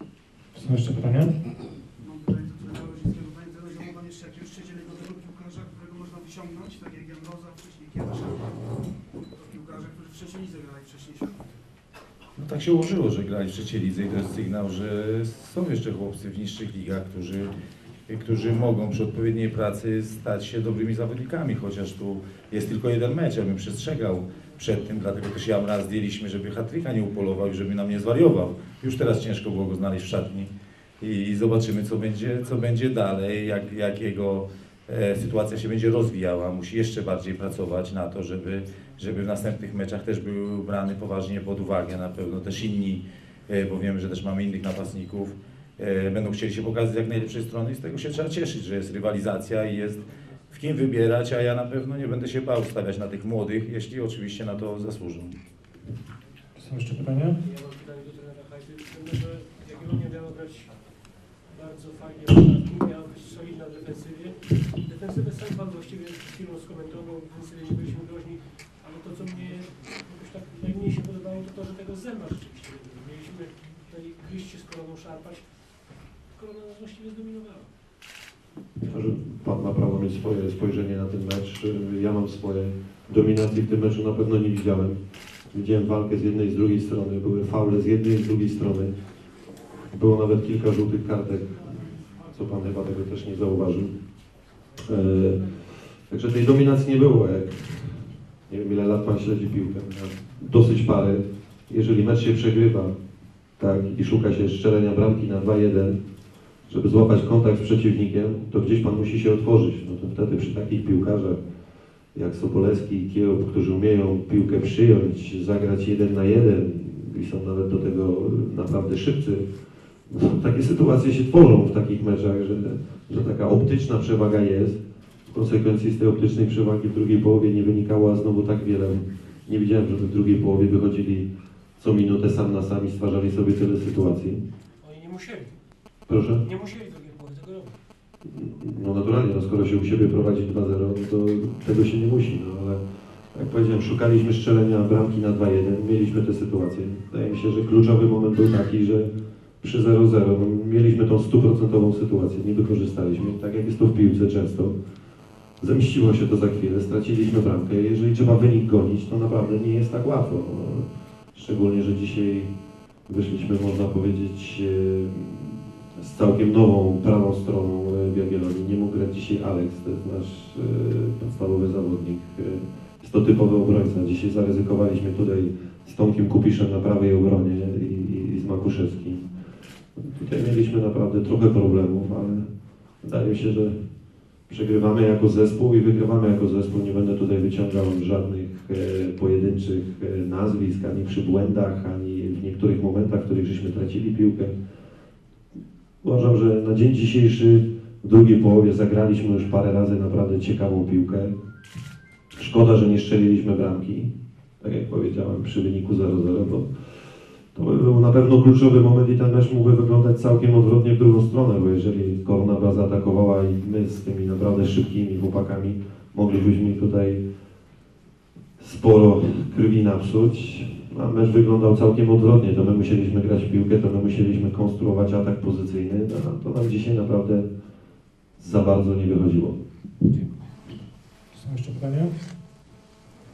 Są jeszcze pytania? Wyciągnąć, tak jak Jamroza, wcześniej Kiedy szarpa? To piłkarze, którzy w trzeciej lidze grali wcześniej szarpa. No tak się ułożyło, że grali w trzeciej lidze i to jest sygnał, że są jeszcze chłopcy w niższych ligach, którzy, którzy mogą przy odpowiedniej pracy stać się dobrymi zawodnikami, chociaż tu jest tylko jeden mecz, ja bym przestrzegał przed tym, dlatego też ja raz zdjęliśmy, żeby hatryka nie upolował i żeby nam nie zwariował. Już teraz ciężko było go znaleźć w szatni i zobaczymy, co będzie, co będzie dalej, jak, jak jego e, sytuacja się będzie rozwijała. Musi jeszcze bardziej pracować na to, żeby, żeby w następnych meczach też był brany poważnie pod uwagę. Na pewno też inni, e, bo wiemy, że też mamy innych napastników, będą chcieli się pokazać z jak najlepszej strony i z tego się trzeba cieszyć, że jest rywalizacja i jest w kim wybierać, a ja na pewno nie będę się bał stawiać na tych młodych, jeśli oczywiście na to zasłużą. Są jeszcze pytania? Ja mam pytanie do trenera Hajdy. Trenerze, Jagiellonia miała grać bardzo fajnie miała być solidna w defensywie. Defensywę sam Pan właściwie przed chwilą skomentował, w defensywie nie byliśmy groźni, ale to, co mnie jakoś tak najmniej się podobało, to to, że tego zęba rzeczywiście nie. Mieliśmy tutaj gryźć się z koroną, szarpać. Właściwie zdominowała. Pan ma prawo mieć swoje spojrzenie na ten mecz. Ja mam swoje. Dominacji w tym meczu na pewno nie widziałem. Widziałem walkę z jednej i z drugiej strony, były faule z jednej i z drugiej strony. Było nawet kilka żółtych kartek, co Pan chyba tego też nie zauważył. E, Także tej dominacji nie było. Jak, nie wiem ile lat Pan śledzi piłkę. Dosyć parę. Jeżeli mecz się przegrywa tak, i szuka się strzelenia bramki na 2-1, żeby złapać kontakt z przeciwnikiem, to gdzieś Pan musi się otworzyć. No to wtedy przy takich piłkarzach jak Sobolewski i Kieł, którzy umieją piłkę przyjąć, zagrać jeden na jeden i są nawet do tego naprawdę szybcy, no, takie sytuacje się tworzą w takich meczach, że, że taka optyczna przewaga jest. W konsekwencji z tej optycznej przewagi w drugiej połowie nie wynikało a znowu tak wiele. Nie widziałem, żeby w drugiej połowie wychodzili co minutę sam na sam i stwarzali sobie tyle sytuacji. Oni nie musieli. Proszę? Nie musieli drugiej połowy tego robić. No naturalnie, no skoro się u siebie prowadzi 2-0, no to tego się nie musi, no ale jak powiedziałem, szukaliśmy strzelenia bramki na 2-1, mieliśmy tę sytuację. Wydaje mi się, że kluczowy moment był taki, że przy 0-0 no, mieliśmy tą stuprocentową sytuację, nie wykorzystaliśmy, tak jak jest to w piłce często. Zemściło się to za chwilę, straciliśmy bramkę. Jeżeli trzeba wynik gonić, to naprawdę nie jest tak łatwo. No, szczególnie, że dzisiaj wyszliśmy, można powiedzieć, e, z całkiem nową, prawą stroną e, w Jagiellonii. Nie mógł grać dzisiaj Alex, to jest nasz e, podstawowy zawodnik. E, Jest to typowy obrońca. Dzisiaj zaryzykowaliśmy tutaj z Tomkiem Kupiszem na prawej obronie i, i, i z Makuszewskim. Tutaj mieliśmy naprawdę trochę problemów, ale wydaje mi się, że przegrywamy jako zespół i wygrywamy jako zespół. Nie będę tutaj wyciągał żadnych e, pojedynczych e, nazwisk, ani przy błędach, ani w niektórych momentach, w których żeśmy tracili piłkę. Uważam, że na dzień dzisiejszy w drugiej połowie zagraliśmy już parę razy naprawdę ciekawą piłkę. Szkoda, że nie strzeliliśmy bramki, tak jak powiedziałem, przy wyniku 0-0, bo to by był na pewno kluczowy moment i ten mecz mógłby wyglądać całkiem odwrotnie w drugą stronę, bo jeżeli Korona by zaatakowała i my z tymi naprawdę szybkimi chłopakami moglibyśmy tutaj sporo krwi napsuć, a mecz wyglądał całkiem odwrotnie, to my musieliśmy grać w piłkę, to my musieliśmy konstruować atak pozycyjny, no, a to nam dzisiaj naprawdę za bardzo nie wychodziło. Są jeszcze pytania?